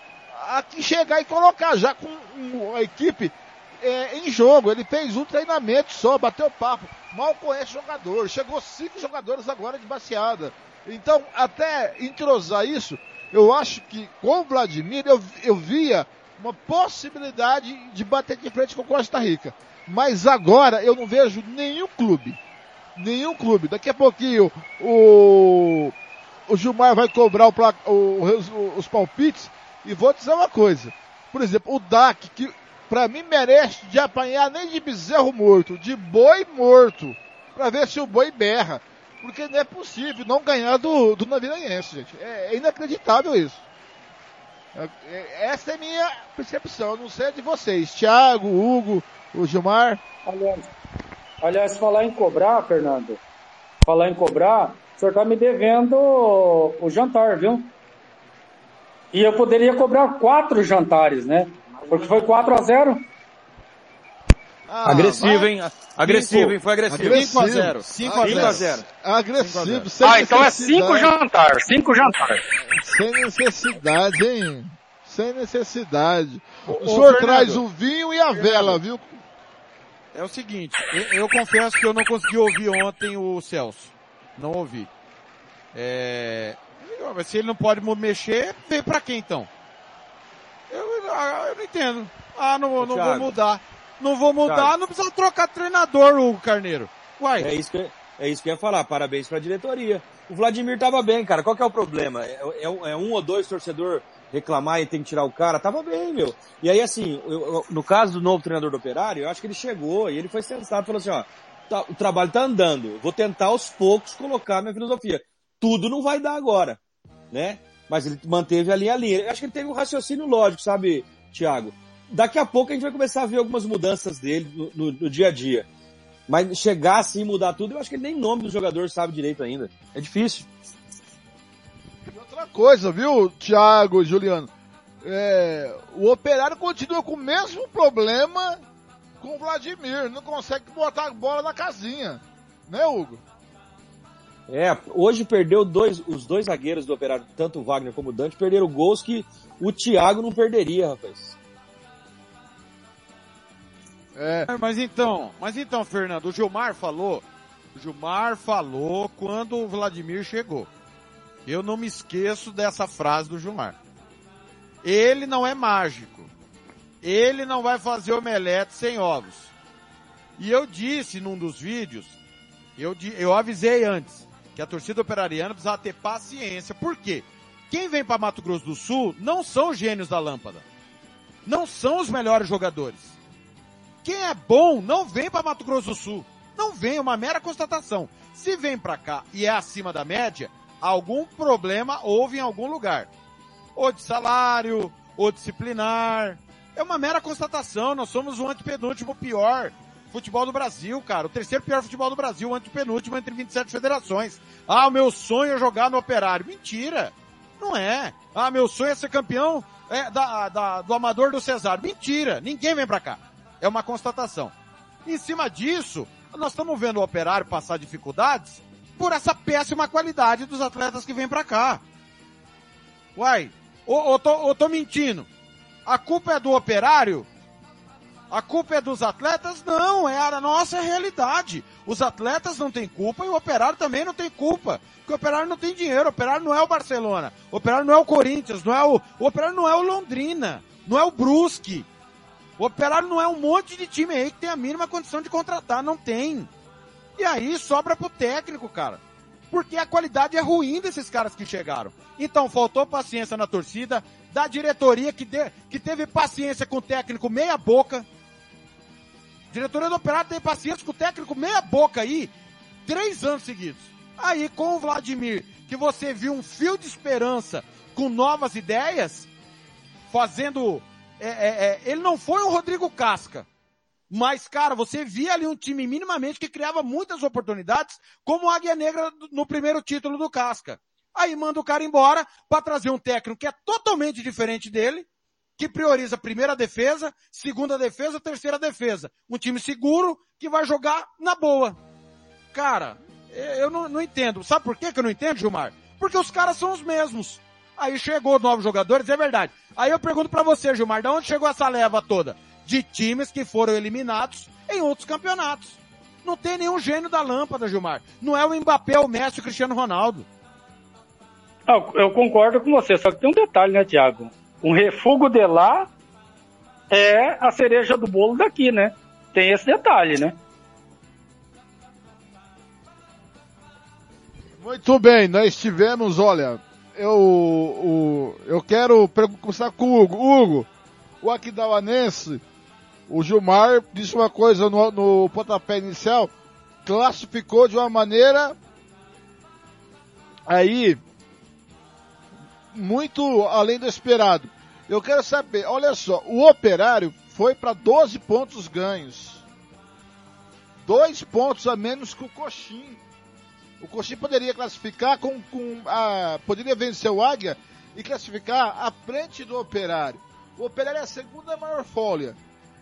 aqui chegar e colocar já com a equipe é, em jogo. Ele fez um treinamento só, bateu papo. Mal conhece jogador. Chegou cinco jogadores agora de baseada. Então, até entrosar isso, eu acho que com o Vladimir eu, eu via uma possibilidade de bater de frente com Costa Rica. Mas agora eu não vejo nenhum clube. Nenhum clube. Daqui a pouquinho o, o Gilmar vai cobrar o o- os, palpites e vou dizer uma coisa. Por exemplo, o DAC, que pra mim merece de apanhar nem de bezerro morto, de boi morto, pra ver se o boi berra. Porque não é possível não ganhar do, do Navirense, gente. É, é inacreditável isso. É- é- essa é minha percepção. Não sei de vocês. Thiago, Hugo, o Gilmar. Aliás, aliás, falar em cobrar, Fernando, falar em cobrar, o senhor tá me devendo o, o jantar, viu? E eu poderia cobrar quatro jantares, né? Porque foi 4 a 0 Ah, agressivo, vai- hein? Agressivo, hein? Foi agressivo. 5 a 0. 5 a 5 0. a 0. Agressivo, sem Ah, então é cinco necessidade. jantar, cinco jantar. Sem necessidade, hein? Sem necessidade. O, Ô, senhor Fernando. traz o vinho e a vela, viu? É o seguinte, eu, eu confesso que eu não consegui ouvir ontem o Celso. Não ouvi. É, eu- se ele não pode mexer, veio pra quem então? Eu, eu não entendo. Ah, não, vou- não vou mudar. Não vou mudar, Thiago. não precisa trocar treinador, o Carneiro. Uai, É isso, que, é isso que eu ia falar. Parabéns pra diretoria. O Vladimir tava bem, cara. Qual que é o problema? É, é um, é um ou dois torcedor reclamar e tem que tirar o cara? Tava bem, meu. E aí, assim, eu- eu- no caso do novo treinador do Operário, eu acho que ele chegou e ele foi sensato e falou assim, ó, tá- o trabalho tá andando. Vou tentar aos poucos colocar minha filosofia. Tudo não vai dar agora, né? Mas ele manteve ali a linha. Eu acho que ele teve um raciocínio lógico, sabe, Thiago? Daqui a pouco a gente vai começar a ver algumas mudanças dele no, no- no dia a dia. Mas chegar assim e mudar tudo, eu acho que ele nem nome do jogador sabe direito ainda. É difícil. E outra coisa, viu, Thiago e Juliano? É, o operário continua com o mesmo problema com o Vladimir. Não consegue botar a bola na casinha. Né, Hugo? É, hoje perdeu dois, os dois zagueiros do Operário, tanto o Wagner como o Dante, perderam gols que o Thiago não perderia, rapaz. É. Mas então, mas então, Fernando, o Gilmar falou, o Gilmar falou quando o Vladimir chegou. Eu não me esqueço dessa frase do Gilmar. Ele não é mágico. Ele não vai fazer omelete sem ovos. E eu disse num dos vídeos, eu, eu avisei antes, que a torcida operariana precisava ter paciência. Por quê? Quem vem para Mato Grosso do Sul não são os gênios da lâmpada. Não são os melhores jogadores. Quem é bom não vem para Mato Grosso do Sul. Não vem, é uma mera constatação. Se vem para cá e é acima da média, algum problema houve em algum lugar. Ou de salário, ou disciplinar. É uma mera constatação, nós somos o antepenúltimo pior futebol do Brasil, cara. O terceiro pior futebol do Brasil, o antepenúltimo entre 27 federações. Ah, o meu sonho é jogar no Operário. Mentira! Não é. Ah, meu sonho é ser campeão é, da, da, do Amador do Cesário. Mentira! Ninguém vem pra cá. É uma constatação. Em cima disso, nós estamos vendo o Operário passar dificuldades por essa péssima qualidade dos atletas que vêm pra cá. Uai, ou, ou, tô, tô mentindo? A culpa é do Operário? A culpa é dos atletas? Não, é a nossa realidade. Os atletas não têm culpa e o operário também não tem culpa. Porque o operário não tem dinheiro, o operário não é o Barcelona, o operário não é o Corinthians, não é o, o operário não é o Londrina, não é o Brusque. O operário não é um monte de time aí que tem a mínima condição de contratar, não tem. E aí sobra pro técnico, cara. Porque a qualidade é ruim desses caras que chegaram. Então faltou paciência na torcida, da diretoria que, de, que teve paciência com o técnico meia boca, Diretoria do Operário tem paciência com o técnico meia boca aí, três anos seguidos. Aí com o Vladimir, que você viu um fio de esperança com novas ideias, fazendo. É, é, é, ele não foi um Rodrigo Casca. Mas, cara, você via ali um time minimamente que criava muitas oportunidades, como o Águia Negra no primeiro título do Casca. Aí manda o cara embora para trazer um técnico que é totalmente diferente dele, que prioriza primeira defesa, segunda defesa, terceira defesa. Um time seguro que vai jogar na boa. Cara, eu não, não entendo. Sabe por que eu não entendo, Gilmar? Porque os caras são os mesmos. Aí chegou novos jogadores, é verdade. Aí eu pergunto para você, Gilmar, de onde chegou essa leva toda? De times que foram eliminados em outros campeonatos. Não tem nenhum gênio da lâmpada, Gilmar. Não é o Mbappé, o Messi, o Cristiano Ronaldo. Eu concordo com você, só que tem um detalhe, né, Tiago? um refúgio de lá é a cereja do bolo daqui, né? Tem esse detalhe, né? Muito bem, nós tivemos, olha, eu, o, eu quero começar com o Hugo. Hugo, o Aquidauanense, o Gilmar disse uma coisa no, no pontapé inicial, classificou de uma maneira aí muito além do esperado. Eu quero saber, olha só, o Operário foi para 12 pontos ganhos. Dois pontos a menos que o Coxim. O Coxim poderia classificar com, com a, poderia vencer o Águia e classificar à frente do Operário. O Operário é a segunda maior folha.